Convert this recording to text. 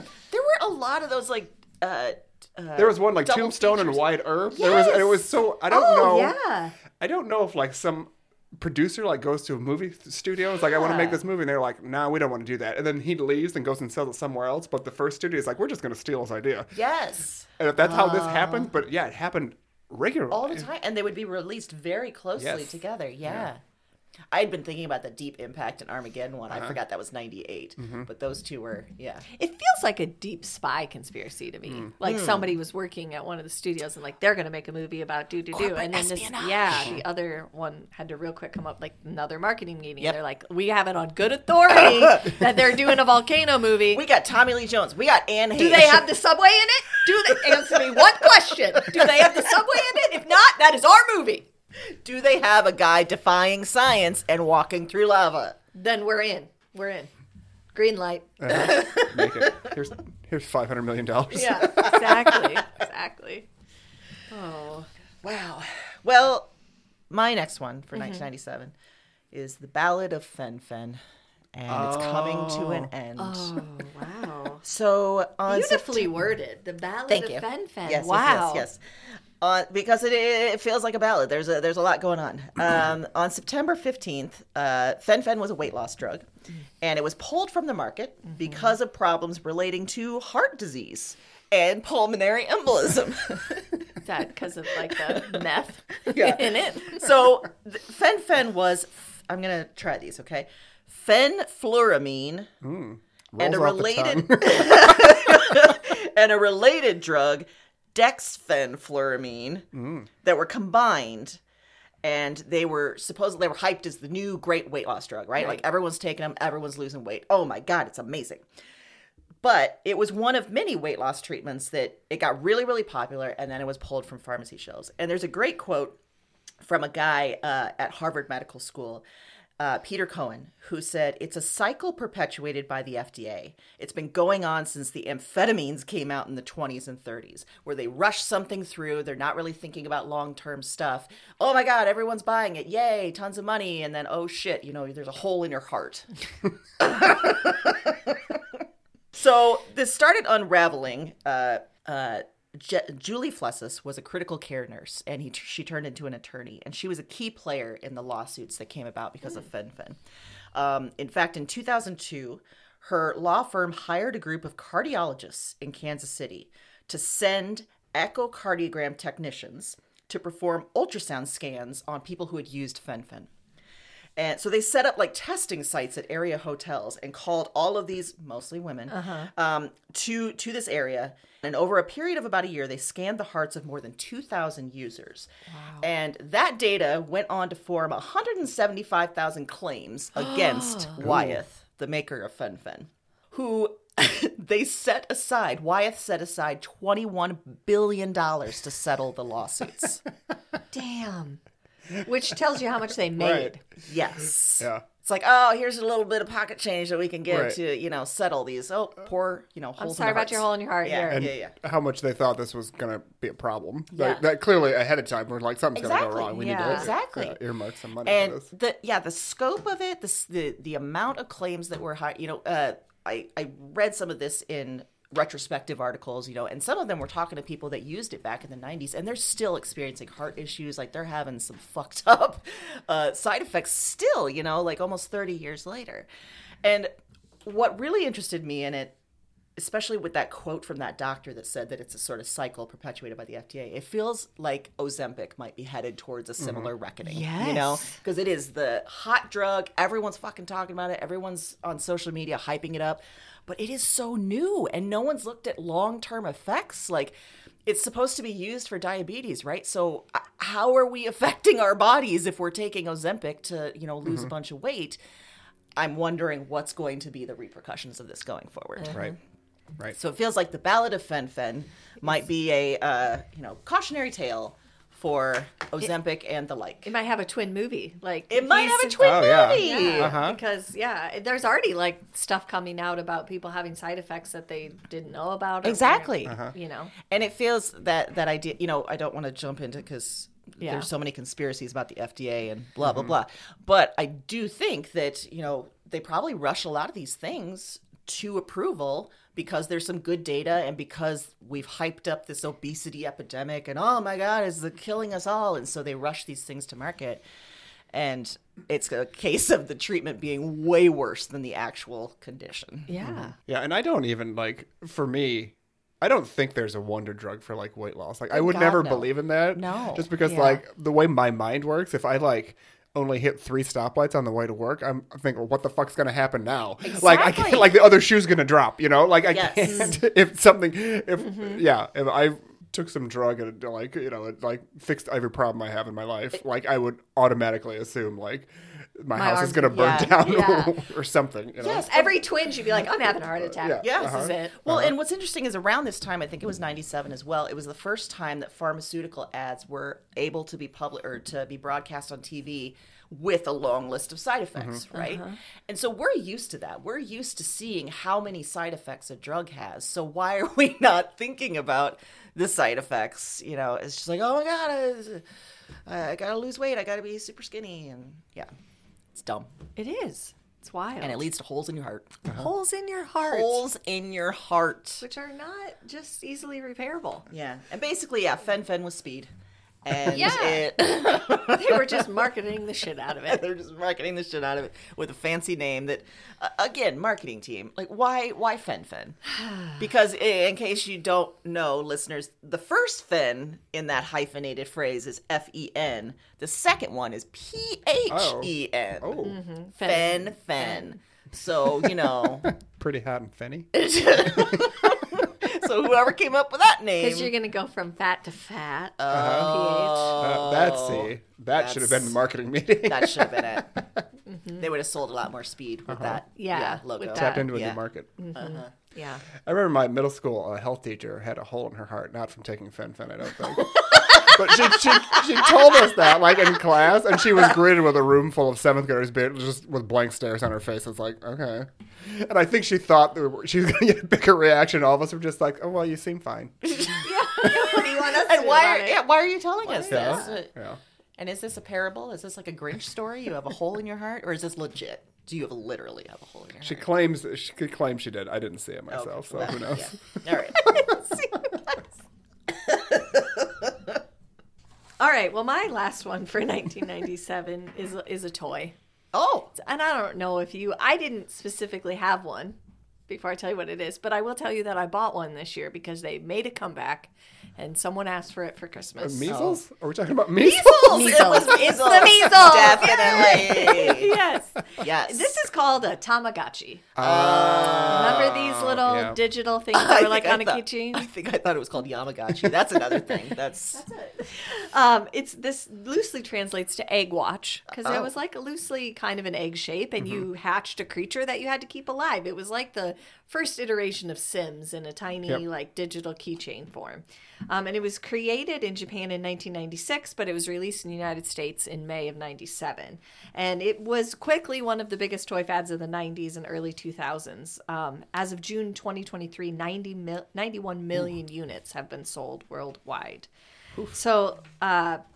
were a lot of those like. uh uh, there was one like Double Tombstone and features. Wyatt Earp. There was and it was so I don't oh know. yeah. I don't know if like some producer like goes to a movie studio and is like I want to make this movie and they're like no we don't want to do that and then he leaves and goes and sells it somewhere else but the first studio is like we're just going to steal his idea Yes. and if that's how this happened but yeah it happened regularly All the time. And they would be released very closely Yes. together. Yeah. I had been thinking about the Deep Impact and Armageddon one. Uh-huh. I forgot that was 98. Mm-hmm. But those two were, yeah. It feels like a deep spy conspiracy to me. Hmm. Like somebody was working at one of the studios and like they're going to make a movie about do do do, and then this yeah, the other one had to real quick come up like another marketing meeting. Yep. They're like, we have it on good authority that they're doing a volcano movie. We got Tommy Lee Jones. We got Anne Heche. do they have the subway in it? Do they answer me one question? Do they have the subway in it? If not, that is our movie. Do they have a guy defying science and walking through lava? Then we're in. We're in. Green light. Uh-huh. make it here's here's 500 million dollars Yeah, exactly. exactly. Oh. Wow. Well, my next one Mm-hmm. for 1997 is The Ballad of Fen-Phen. And it's coming to an end. Oh, wow. So on Beautifully worded. The Ballad Thank of you. Fen-Phen. Yes, wow. yes, yes, yes. Uh, because it, it feels like a ballad. There's a there's a lot going on. Um, on September 15th, uh, Fen-Phen was a weight loss drug, and it was pulled from the market because of problems relating to heart disease and pulmonary embolism. That because of like the meth Yeah. in it? so th- Fen-Phen was I'm gonna try these. Okay, fenfluramine and a Rolls off the related and a related drug, dexfenfluramine, that were combined. And they were supposedly they were hyped as the new great weight loss drug, right? Like everyone's taking them, everyone's losing weight. Oh my god, it's amazing. But it was one of many weight loss treatments that it got really, really popular, and then it was pulled from pharmacy shelves. And there's a great quote from a guy uh, at Harvard Medical School, uh, Pieter Cohen, who said, It's a cycle perpetuated by the FDA. It's been going on since the amphetamines came out in the 20s and 30s, where they rush something through. They're not really thinking about long term stuff. Oh my God, everyone's buying it. Yay, tons of money. And then, oh shit, you know, there's a hole in your heart. So this started unraveling. Uh, uh, Je- Julie Flessis was a critical care nurse, and he she turned into an attorney, and she was a key player in the lawsuits that came about because of Fen-Phen. Um, in fact, in 2002, her law firm hired a group of cardiologists in Kansas City to send echocardiogram technicians to perform ultrasound scans on people who had used fen-phen. And so they set up like testing sites at area hotels and called all of these, mostly women, um, to to this area. And over a period of about a year, they scanned the hearts of more than 2,000 users. Wow. And that data went on to form 175,000 claims against Wyeth, the maker of Fen-Phen, who they set aside, Wyeth set aside $21 billion to settle the lawsuits. Damn. Which tells you how much they made. Right. yes. Yeah. It's like, oh, here's a little bit of pocket change that we can get Right. to, you know, settle these. Oh, poor, you know, holes I'm sorry the about your hole in your heart Yeah, here. yeah, yeah. How much they thought this was going to be a problem. Yeah. That, that clearly ahead of time we're like, something's going to go wrong. We Yeah. need to Exactly. uh, earmark some money and for this. the yeah the scope of it the the, the amount of claims that were high you know uh i i read some of this in retrospective articles you know and some of them were talking to people that used it back in the 90s and they're still experiencing heart issues like they're having some fucked up uh side effects still you know like almost 30 years later and what really interested me in it especially with that quote from that doctor that said that it's a sort of cycle perpetuated by the FDA, it feels like Ozempic might be headed towards a similar reckoning. You know, because it is the hot drug. Everyone's fucking talking about it. Everyone's on social media hyping it up. But it is so new and no one's looked at long term effects. Like, it's supposed to be used for diabetes, right? So, uh, how are we affecting our bodies if we're taking Ozempic to, you know, lose a bunch of weight? I'm wondering what's going to be the repercussions of this going forward. Right. Right. So it feels like the Ballad of Fen-Phen might be a uh, you know cautionary tale for Ozempic and the like. It might have a twin movie. Like It might have a twin Oh, movie. Yeah, Uh-huh. because yeah, there's already like stuff coming out about people having side effects that they didn't know about. or- Exactly. You know, And it feels that that idea. You know, I don't want to jump into because. Yeah. There's so many conspiracies about the FDA and blah blah blah, but I do think that you know they probably rush a lot of these things to approval because there's some good data and because we've hyped up this obesity epidemic and oh my god is it killing us all and so they rush these things to market and it's a case of the treatment being way worse than the actual condition yeah. Mm-hmm. Yeah, and I don't even like for me. I don't think there's a wonder drug for like weight loss. Like I would God, never no. believe in that. No. just because Yeah. like the way my mind works, if I like only hit three stoplights on the way to work, I'm thinking, well, what the fuck's gonna happen now? Like I can't. Like the other shoe's gonna drop. You know? Like I Yes. can't. If something, if mm-hmm. yeah, if I took some drug and like you know it like fixed every problem I have in my life, like I would automatically assume like my, My house is gonna burn yeah, down yeah. or something. You know? Yes, every twinge you'd be like, I'm having a heart attack. Yeah. Uh-huh. This is Uh-huh. it. Well, and what's interesting is around this time, I think it was '97 as well. It was the first time that pharmaceutical ads were able to be public or to be broadcast on TV with a long list of side effects, mm-hmm. right? Uh-huh. And so we're used to that. We're used to seeing how many side effects a drug has. So why are we not thinking about the side effects? You know, it's just like, oh my god, I, I gotta lose weight. I gotta be super skinny, and yeah, it's dumb, It is. It's wild. and it leads to holes in your heart. Uh-huh. holes in your heart, Holes in your heart. which are not just easily repairable. Yeah, and basically, yeah, Fen-Phen was speed, and Yeah. it, They were just marketing the shit out of it. they're just marketing the shit out of it with a fancy name. That uh, again, marketing team, like why why Fen-Phen? Because in case you don't know, listeners, the first Fen in that hyphenated phrase is F E N. The second one is P H E N. Oh, mhm Fen Fen. So you know, pretty hot and fenny. So whoever came up with that name, Because you're going to go from fat to fat. Uh, that's see. That should have been the marketing meeting. That should have been it. They would have sold a lot more speed with that. Yeah, logo. with Tapped that. into a Yeah. new market. pH. Yeah. I remember my middle school uh, health teacher had a hole in her heart, not from taking fen-phen, I don't think. but she, she she told us that like in class, and she was greeted with a room full of seventh graders, but just with blank stares on her face. It's like okay, and I think she thought that we were- she was going to get a bigger reaction. All of us were just like, oh well, you seem fine. what do you want us to And why are it? yeah, why are you telling us Yeah. this? Yeah. And is this a parable? Is this like a Grinch story? You have a hole in your heart, or is this legit? Do you have literally have a hole in your She heart? She claims she could claim she did. I didn't see it myself, so Well, who knows? yeah. All right. All right. Well, my last one for 1997 is is a toy, Oh, and I don't know if you. I didn't specifically have one, before I tell you what it is, but I will tell you that I bought one this year because they made a comeback, and someone asked for it for Christmas. Measles? Are we talking about measles? Measles. It was It's measles. the measles. Definitely. yes. yes. This is called a Tamagotchi. Uh, Remember these little yeah. digital things I that were like I on a thought- keychain? I think I thought it was called Yamagachi. That's another thing. That's it. Um, it's this loosely translates to egg watch because it Oh. was like a loosely kind of an egg shape, and you hatched a creature that you had to keep alive. It was like the first iteration of Sims in a tiny Yep. like digital keychain form. Um, and it was created in Japan in 1996, but it was released in the United States in May of 97. And it was quickly one of the biggest toy fads of the 90s and early 2000s. Um, as of June 2023, 90 mil- 91 million units have been sold worldwide. So, uh,